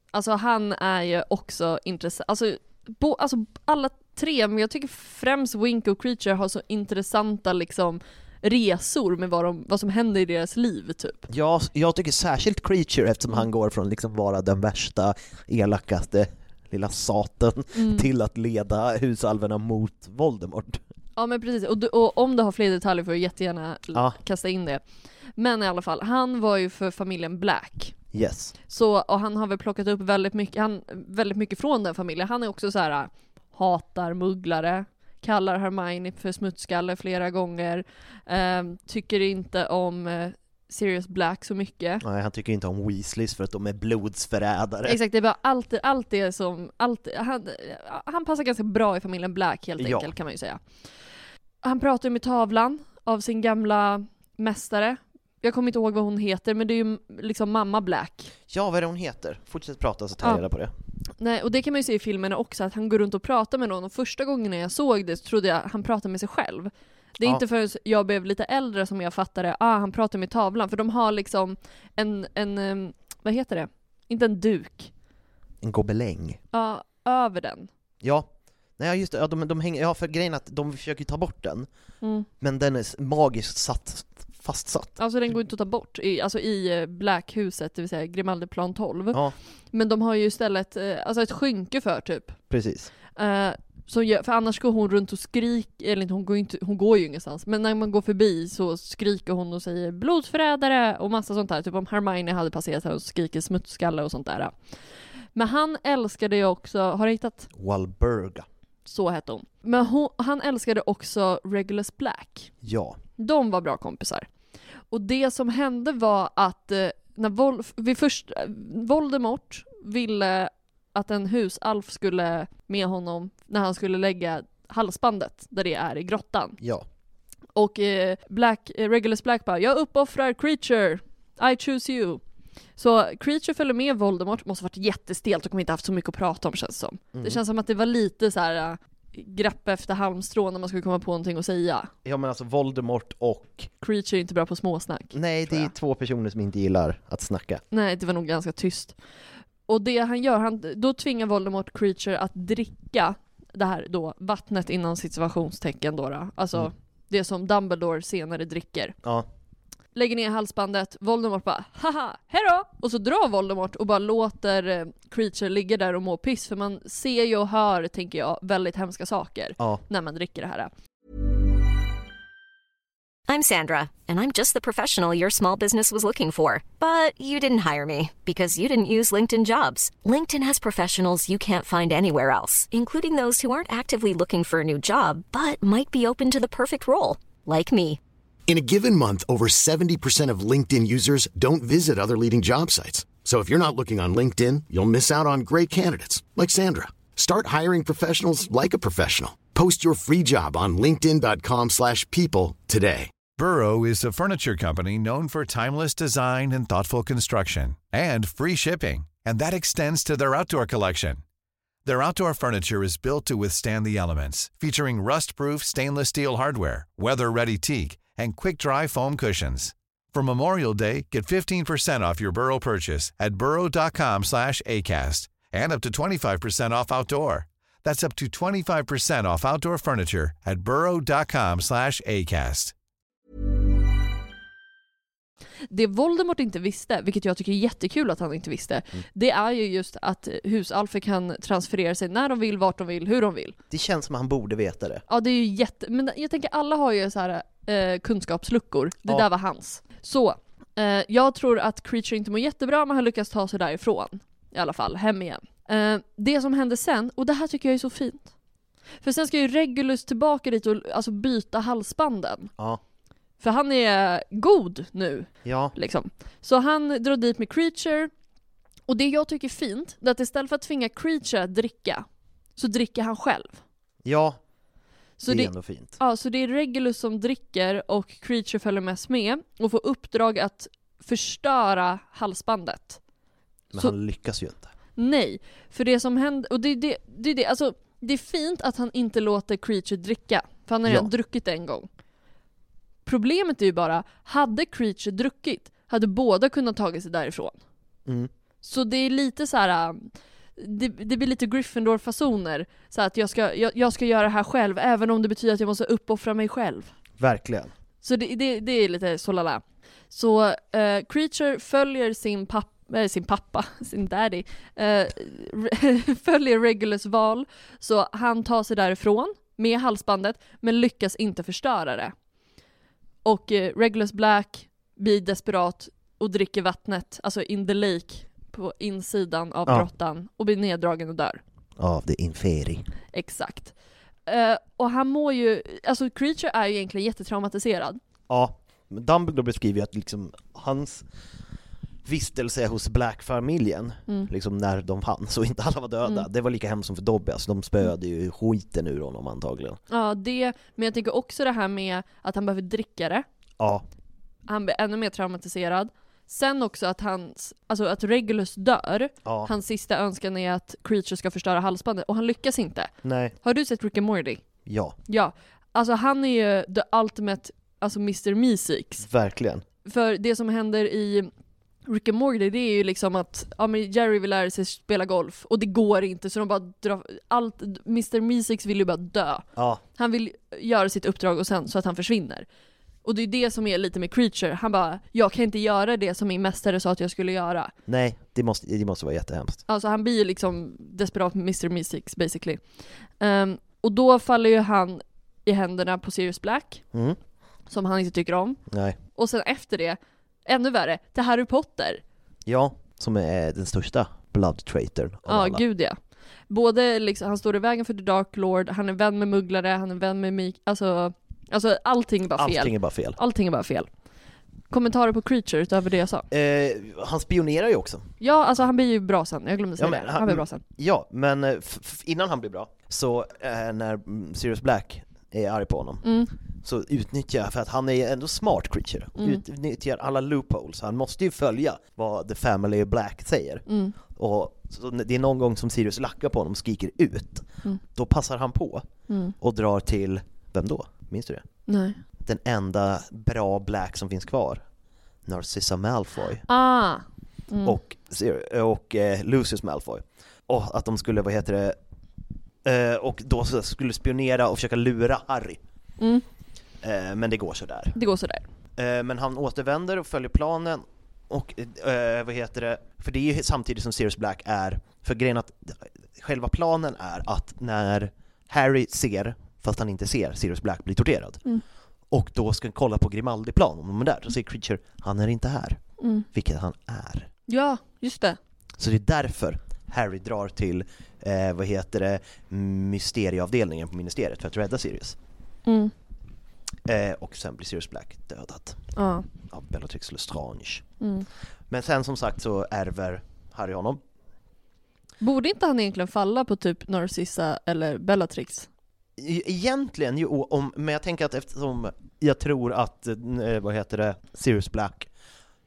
Alltså han är ju också intressant, alltså, bo, alltså alla tre, men jag tycker främst Wink och Creature har så intressanta liksom resor med vad, de, vad som händer i deras liv typ. Jag, jag tycker särskilt Creature eftersom han går från liksom vara den värsta, elakaste lilla saten Mm. till att leda husalverna mot Voldemort. Ja men precis, och, du, och om du har fler detaljer får du jättegärna l- Ja. kasta in det. Men i alla fall, han var ju för familjen Black. Yes. Så, och han har väl plockat upp väldigt mycket, han, väldigt mycket från den familjen. Han är också så här äh, hatar mugglare, kallar Hermione för smutskalle flera gånger, ehm, tycker inte om eh, Sirius Black så mycket. Nej, han tycker inte om Weasleys för att de är blodsförrädare. Exakt, det är bara allt, allt det som, allt, han, eh, han passar ganska bra i familjen Black helt Ja. enkelt kan man ju säga. Han pratar ju med tavlan av sin gamla mästare. Jag kommer inte ihåg vad hon heter, men det är ju liksom mamma Black. Ja, vad är det hon heter? Fortsätt prata så tar jag Ja. reda på det. Nej, och det kan man ju se i filmerna också, att han går runt och pratar med någon och första gången när jag såg det så trodde jag han pratade med sig själv. Det är Ja. inte förrän jag blev lite äldre som jag fattade, ah han pratar med tavlan, för de har liksom en, en em, vad heter det? Inte en duk, En gobeläng. ja, över den. Ja. Nej, just det. Ja, de, de hänger, ja, för grejen är att de försöker ju ta bort den, Mm. men den är s- magiskt satt, fastsatt. Alltså den går inte att ta bort, i, alltså i eh, Blackhuset, det vill säga Grimaldiplan 12. Ja, Men de har ju istället eh, alltså ett skynke för typ. precis. Eh, som gör, för annars går hon runt och skriker, eller inte, hon, går ju inte, hon går ju ingenstans, men när man går förbi så skriker hon och säger blodsförrädare och massa sånt där. Typ om Hermione hade passerat henne och skriker smutskalle och sånt där. Men han älskade ju också, har jag hittat? Walburga. Så hette hon. Men hon, han älskade också Regulus Black. Ja. De var bra kompisar. Och det som hände var att eh, när Vol- vi först, eh, Voldemort ville att en husalf skulle med honom när han skulle lägga halsbandet där det är i grottan. Ja. Och eh, Black, eh, Regulus Black bara “Jag uppoffrar Creature, I choose you”. Så Creature följer med Voldemort, måste varit jättestelt och kommer inte haft så mycket att prata om känns det som. Mm. Det känns som att det var lite så här eh, grepp efter halmstrån när man skulle komma på någonting att säga. Ja men alltså Voldemort och... Creature är inte bra på småsnack. Nej, det är två personer som inte gillar att snacka. Nej, det var nog ganska tyst. Och det han gör, han, då tvingar Voldemort Creature att dricka det här då, vattnet innan situationstecken då, då. Alltså Mm. det som Dumbledore senare dricker. Ja. Lägger ner halsbandet, Voldemort bara haha, hejdå! Och så drar Voldemort och bara låter eh, Creature ligga där och må piss för man ser ju och hör, tänker jag, väldigt hemska saker Ja. när man dricker det här. I'm Sandra, and I'm just the professional your small business was looking for. But you didn't hire me because you didn't use LinkedIn jobs. LinkedIn has professionals you can't find anywhere else, including those who aren't actively looking for a new job but might be open to the perfect role, like me. In a given month, over 70% of LinkedIn users don't visit other leading job sites. So if you're not looking on LinkedIn, you'll miss out on great candidates like Sandra. Start hiring professionals like a professional. Post your free job on linkedin.com/people slash people today. Burrow is a furniture company known for timeless design and thoughtful construction and free shipping, and that extends to their outdoor collection. Their outdoor furniture is built to withstand the elements, featuring rust-proof stainless steel hardware, weather-ready teak, and quick-dry foam cushions. For Memorial Day, get 15% off your Burrow purchase at burrow.com slash acast and up to 25% off outdoor. That's up to 25% off outdoor furniture at burrow.com slash acast. Det Voldemort inte visste, vilket jag tycker är jättekul att han inte visste, det är ju just att husalfer kan transferera sig när de vill, vart de vill, hur de vill. Det känns som att han borde veta det. Ja det är ju jätte, men jag tänker alla har ju så här eh, kunskapsluckor. Det Ja. där var hans. Så, eh, jag tror att Creature inte mår jättebra men han lyckas ta sig därifrån. I alla fall, hem igen. Eh, det som hände sen, och det här tycker jag är så fint. För sen ska ju Regulus tillbaka dit och alltså byta halsbanden. Ja. För han är god nu. Ja. Liksom. Så han drar dit med Creature, och det jag tycker är fint, det är att istället för att tvinga Creature att dricka, så dricker han själv. Ja. Så det är ändå fint. Ja, så det är Regulus som dricker och Creature följer mest med och får uppdrag att förstöra halsbandet. Men så- han lyckas ju inte. Nej, för det som händer, och det är det, det, är det, alltså det är fint att han inte låter Creature dricka, för han har Ja. redan druckit en gång. Problemet är ju bara, hade Creature druckit, hade båda kunnat tagit sig därifrån. Mm. Så det är lite så här. äh, Det, det blir lite Gryffindor-fasoner. Så att jag ska, jag, jag ska göra det här själv, även om det betyder att jag måste uppoffra mig själv. Verkligen. Så det, det, det är lite solala. Så eh, Creature följer sin pappa, sin pappa, sin daddy, eh, re- följer Regulus val. Så han tar sig därifrån med halsbandet, men lyckas inte förstöra det. Och eh, Regulus Black blir desperat och dricker vattnet, alltså in the lake, på insidan av Ja. grottan och blir neddragen och dör. Av det inferi. Exakt. Eh, och han mår ju, alltså Creature är ju egentligen jättetraumatiserad. Ja, men Dumbledore beskriver ju att liksom hans vistelse hos Black-familjen, Mm. liksom när de fanns och inte alla var döda, Mm. det var lika hemskt som för Dobby, alltså de spöade ju skiten ur honom antagligen. Ja, det, men jag tänker också det här med att han behöver dricka det. Ja, Han blir ännu mer traumatiserad. Sen också att hans, alltså att Regulus dör. Ja. Hans sista önskan är att Creature ska förstöra halsbandet, och han lyckas inte. nej, Har du sett Rick and Morty? ja, Ja. Alltså han är ju the ultimate, alltså Mr. Meeseeks. verkligen. För det som händer i Rick and Morty det är ju liksom att ja, men Jerry vill lära sig spela golf och det går inte så de bara drar, allt, Mr. Meeseeks vill ju bara dö. Ja, Han vill göra sitt uppdrag och sen så att han försvinner. Och det är det som är lite med Creature, han bara jag kan inte göra det som min mästare sa att jag skulle göra. nej, det måste, det måste vara jättehemskt. Alltså han blir ju liksom desperat Mr. Meeseeks basically. Ehm, och då faller ju han i händerna på Sirius Black, Mm. som han inte tycker om. Nej, Och sen efter det, ännu värre, till Harry Potter. ja, som är den största blood traitorn av Ja, alla. gud ja. Både liksom, han står i vägen för The Dark Lord, han är vän med mugglare, han är vän med Mik... Alltså, alltså allting är bara fel. Allting är bara fel. Allting är bara fel. Kommentarer på Creature utöver det jag sa? Eh, han spionerar ju också. Ja, alltså han blir ju bra sen. Jag glömde säga Ja, men det. han- Han blir bra sen. Ja, men eh, f- f- innan han blir bra, så eh, när mm, Sirius Black är arg på honom, Mm. så utnyttjar jag, för att han är ju ändå smart creature, Mm. utnyttjar alla loopholes, han måste ju följa vad the family black säger. Mm. Och så det är någon gång som Sirius lackar på honom och skriker ut, Mm. då passar han på Mm. och drar till, vem då? Minns du det? Nej. Den enda bra black som finns kvar, Narcissa Malfoy Ah! Mm. och, Sir- och eh, Lucius Malfoy. Och att de skulle, vad heter det, eh, och då så skulle spionera och försöka lura Harry. Mm. Eh, men det går sådär. Det går sådär. Eh, men han återvänder och följer planen och eh, vad heter det, för det är ju samtidigt som Sirius Black är, för grejen att själva planen är att när Harry ser, fast han inte ser, Sirius Black blir torterad. Mm. Och då ska han kolla på Grimaldi-plan om de är där, så säger Creature han är inte här, Mm. vilket han är. Ja, just det. Så det är därför Harry drar till, eh, vad heter det, mysterieavdelningen på ministeriet för att rädda Sirius. Mm. Eh, och sen blir Sirius Black dödad Ja. av Bellatrix Lestrange. Mm. Men sen som sagt så ärver Harry honom. Borde inte han egentligen falla på typ Narcissa eller Bellatrix? E- Egentligen ju, o- om, men jag tänker att eftersom jag tror att, eh, vad heter det, Sirius Black